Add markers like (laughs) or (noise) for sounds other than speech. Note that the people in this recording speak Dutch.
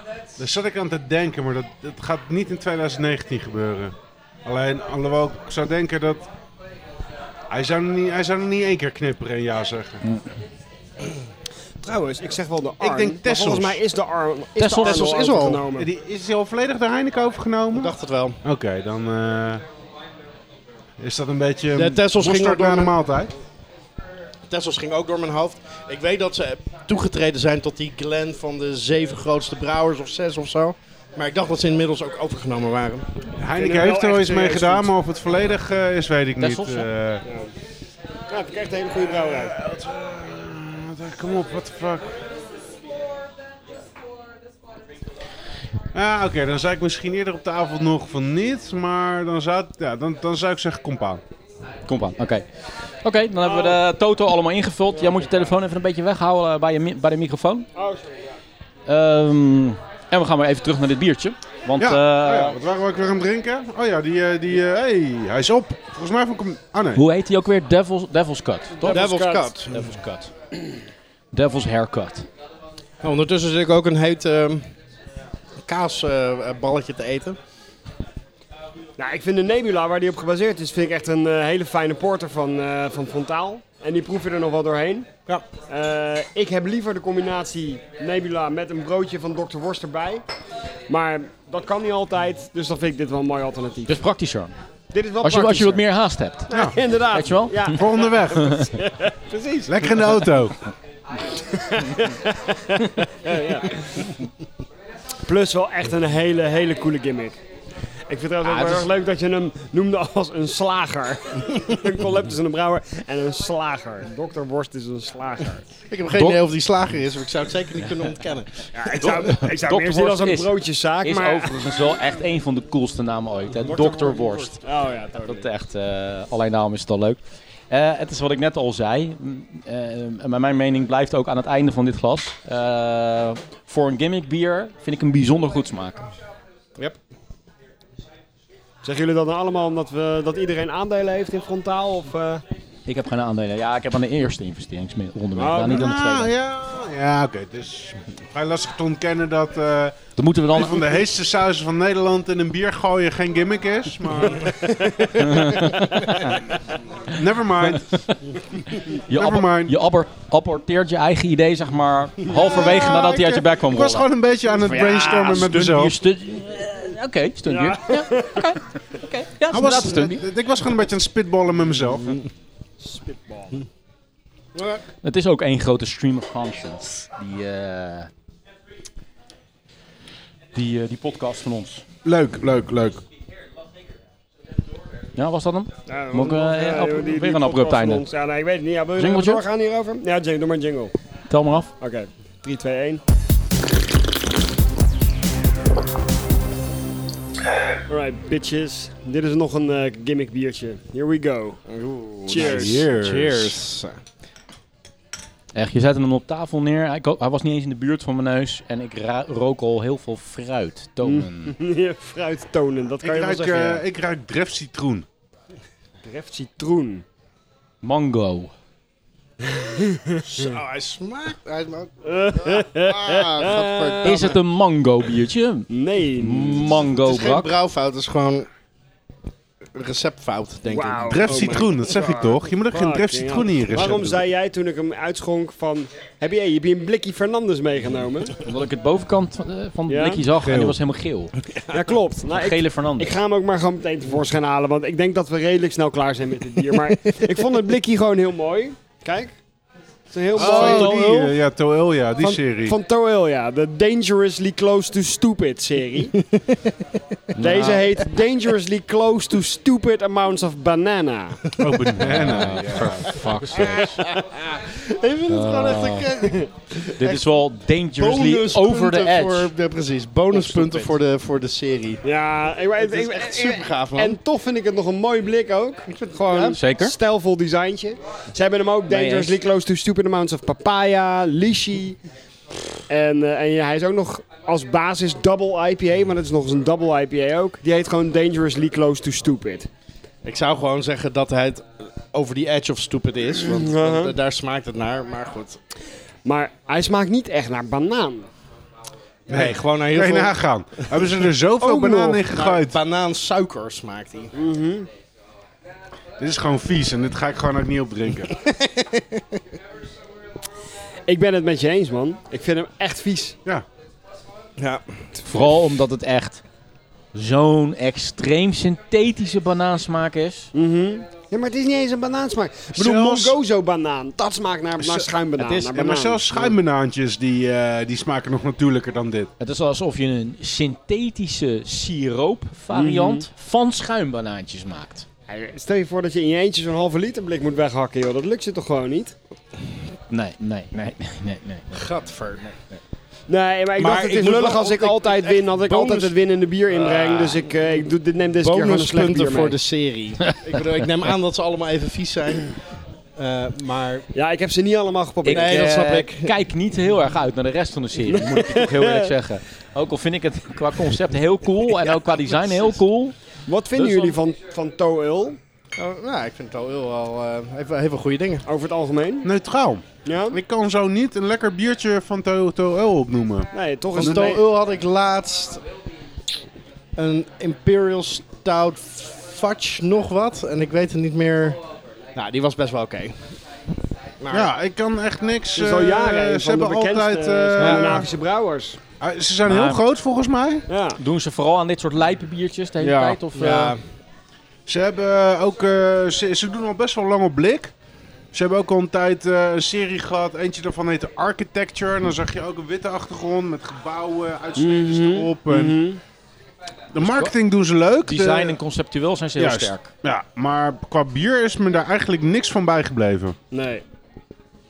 Daar zat ik aan te denken, maar dat, dat gaat niet in 2019 gebeuren. Alleen, alhoewel ik zou denken dat. Hij zou nog niet, hij zou nog niet één keer knipperen en ja zeggen. trouwens, ik zeg wel de Arn. denk maar Tessels. Volgens mij is de Arn is Tessels- de Arn Tessels al is al. overgenomen. Die, is hij al volledig door Heineken overgenomen? Ik dacht het wel. Oké, dan eh, is dat een beetje De Tessels mosterd ging na ook door de met- maaltijd. Tessels ging ook door mijn hoofd. Ik weet dat ze toegetreden zijn tot die clan van de zeven grootste brouwers of zes of zo. Maar ik dacht dat ze inmiddels ook overgenomen waren. Heineken heeft er wel wel echt iets mee serieus gedaan, goed. maar of het volledig eh, is, weet ik Tessels, niet. hè? Eh, Ja, heb ik echt een hele goede brouwerij. wat- eh, kom op, what the fuck. Ja, oké, dan zou ik misschien eerder op de avond nog van niet, maar dan zou, het- ja, dan, dan zou ik zeggen compaan. Kom aan, oké. Oké, dan hebben we de toto allemaal ingevuld. Jij moet je telefoon even een beetje weghouden eh, bij, je, mi- bij de microfoon. Oh, sorry. Ehm, en we gaan weer even terug naar dit biertje. Want Ja, eh, oh ja, wat waren we ook weer aan het drinken? Oh ja, die, eh, die eh, hey, hij is op. Volgens mij van... Com- Ah nee. Hoe heet die ook weer? Devil's, Devil's Cut, toch? Devil's Cut. Cut. Devil's Cut. Devil's Haircut. Nou, ondertussen zit ik ook een heet ehm, kaasballetje eh, te eten. Nou, ik vind de Nebula waar die op gebaseerd is, vind ik echt een eh, hele fijne porter van, eh, van Frontaal. En die proef je er nog wel doorheen. Ja. Eh, ik heb liever de combinatie Nebula met een broodje van Dr. Worst erbij. Maar dat kan niet altijd, dus dan vind ik dit wel een mooi alternatief. Dus praktischer. dit is wel Als je, als je wat praktischer. meer haast hebt. Ja, inderdaad. Weet je wel? Ja, Volgende weg. (laughs) precies. Lekker in de auto. Plus wel echt een hele, hele coole gimmick. Ik vind het Ah, ook wel het erg is- leuk dat je hem noemde als een slager. (laughs) een collab tussen een brouwer en een slager. Dr. Worst is een slager. Ik heb geen Dok- idee of die slager is, maar ik zou het zeker niet kunnen ontkennen. Ja, ik zou, ik zou Dr. hem meer zien als een Worst is- broodjeszaak, Is maar... overigens wel echt een van de coolste namen ooit. Hè? Dr. Worst. Oh ja, totally. Dat echt, eh, alleen eh, daarom is het al leuk. Eh, het is wat ik net al zei. Mm, eh, maar mijn mening blijft ook aan het einde van dit glas. Eh, voor een gimmick bier vind ik hem bijzonder goed smaken. Zeggen jullie dat nou allemaal omdat, we, dat iedereen aandelen heeft in frontaal? Of, eh? Ik heb geen aandelen. Ja, ik heb aan de eerste investeringsronde Oh, meegedaan, niet aan de tweede. Ah, ja, ja oké. Het is vrij lastig te ontkennen dat eh Dan moeten we dan... een van de heetste sausen van Nederland in een bier gooien geen gimmick (laughs) is. Maar... Never mind. Je, Never abor- mind. je abor- aborteert je eigen idee, zeg maar, halverwege nadat hij uit je bek kwam Ik was rollen. gewoon een beetje aan het brainstormen met Je mezelf. stu- eh, Oké, stunt hier. Ja, oké. oké. Ja, Hij dat is was, stunt eh, ik was gewoon een beetje aan het spitballen met mezelf. Mm. Het is ook één grote stream of conscience, die, eh, die, eh, die podcast van ons. Leuk, leuk, leuk. Ja, was dat hem? Ja, Moet ik, eh, ja, app- die- die weer een abrupt podcast van einde? ons. Ja, nee, ik weet het niet. Ja, wil je nog Jingletje? doorgaan hierover? Ja, jingle, doe maar een jingle. Tel maar af. Oké, 3, 2, 1. Alright, bitches. Dit is nog een eh, gimmick biertje. Here we go. Cheers. (laughs) Cheers. Echt, je zette hem op tafel neer. Hij, ko- hij was niet eens in de buurt van mijn neus. En ik ra- rook al heel veel fruit, tonen. Hier, Fruit tonen, dat Ik kan je wel ruik, zeggen. ja. Oh, eh ik ruik dref citroen. Treft citroen. Mango. Zo, Oh, hij smaakt. Hij (laughs) smaakt. Ah, gadverdamme. Is het een mango biertje? Nee. Mango Het is geen brak. brouwfout, het is gewoon receptfout, denk ik. Wauw. Dref Oh my citroen, dat zeg ik toch? Je moet ook geen dref Fucking citroen hell. in je recept Waarom doen. zei jij toen ik hem uitschonk van... Heb je, heb je een blikje Fernandes meegenomen? Omdat ik het bovenkant eh, van het Ja? blikje zag en Geel. die was helemaal geel. ja, klopt. Nou, ik, Gele ik Fernandes. ga hem ook maar gewoon meteen tevoorschijn halen. Want ik denk dat we redelijk snel klaar zijn met dit bier. Maar ik vond het blikje gewoon heel mooi. Kijk. Het is een heel mooi... Oh, die, eh, ja, Toel, ja, die van, serie. Van Toel, ja. De Dangerously Close to (laughs) Stupid serie. Nou. Deze heet Dangerously Close to Stupid Amounts of Banana. Oh, (laughs) banana. Fuck sake. Ik vind het gewoon echt Oh. een kei- Dit is wel dangerously bonuspunten over the edge. Voor, ja, precies, bonuspunten Opstoppend. voor de, voor de serie. Ja, ik, ik, Het is ik- echt ik- super gaaf, man. En toch vind ik het nog een mooi blik ook. Ik vind het gewoon Ja, zeker. stijlvol designtje. Ze hebben hem ook Nee, Dangerously eens. Close to Stupid Amounts of Papaya, Lychee. En, eh, en ja, hij is ook nog als basis double IPA, maar dat is nog eens een double IPA ook. Die heet gewoon Dangerously Close to Stupid. Ik zou gewoon zeggen dat hij het over die edge of stupid is, want want daar smaakt het naar. Maar goed. Maar hij smaakt niet echt naar banaan. Nee, gewoon naar heel Kan je veel... nagaan. Hebben ze er zoveel Ook banaan nog in gegooid? naar Banaansuiker smaakt hij. Dit is gewoon vies en dit ga ik gewoon ook niet opdrinken. Ik ben het met je eens, man. Ik vind hem echt vies. Ja. Ja. Vooral omdat het echt zo'n extreem synthetische banaansmaak is. Ja, maar het is niet eens een banaansmaak. Ik bedoel, Zelfs- mongozo-banaan. Dat smaakt naar, naar Zo- schuimbanaan. Het is, Nou, naar ja, maar banaan. zelfs schuimbanaantjes die, eh, die smaken nog natuurlijker dan dit. Het is alsof je een synthetische siroop variant Mhm. van schuimbanaantjes maakt. Hey, Stel je voor dat je in je eentje zo'n halve liter blik moet weghakken, joh. Dat lukt je toch gewoon niet? Nee, nee, nee, nee, nee. nee. Gadver. Nee, maar ik Maar dacht het ik is moet lullig wel als ik altijd- altijd win, had ik bonus- Ah. altijd het winnende bier inbreng. dus ik, eh, ik doe, dit neem deze keer gewoon een slecht bier Bonuspunten voor mee. de (laughs) serie. ik, bedoel, ik neem aan dat ze allemaal even vies zijn. Eh, maar Ja, ik heb ze niet allemaal geprobeerd. Nee, dat eh, snap ik. Kijk niet heel erg uit naar de rest van de serie, moet ik je toch heel (laughs) eerlijk zeggen. Ook al vind ik het qua concept heel cool en ook qua design heel cool. Wat vinden Dus jullie van, van Toil oh, nou, ik vind het al heel wel eh, heeft wel heel veel goede dingen. over het algemeen? Neutraal. Ja? Ik kan zo niet een lekker biertje van Toel opnoemen. Nee, toch is het... Van Toll nee. Ul had ik laatst een Imperial Stout Fudge nog wat. En ik weet het niet meer. Nou, die was best wel oké. Maar Ja, ik kan echt niks. Nou. Het is al eh, jaren een ze van de hebben bekendste altijd. eh, Scandinavische Nou. brouwers. ah, ze zijn heel Maar- groot volgens mij. Ja. Doen ze vooral aan dit soort lijpe biertjes de hele Ja. tijd? Of, ja, eh, Ze hebben eh, ook. eh, ze, ze doen al best wel lang op blik. Ze hebben ook al een tijd eh, een serie gehad. Eentje daarvan heette Architecture. En dan zag je ook een witte achtergrond met gebouwen, uitsneden Mhm. erop. En De marketing doen ze leuk. de- design en conceptueel zijn ze heel Juist. sterk. Ja, maar qua bier is me daar eigenlijk niks van bijgebleven. Nee.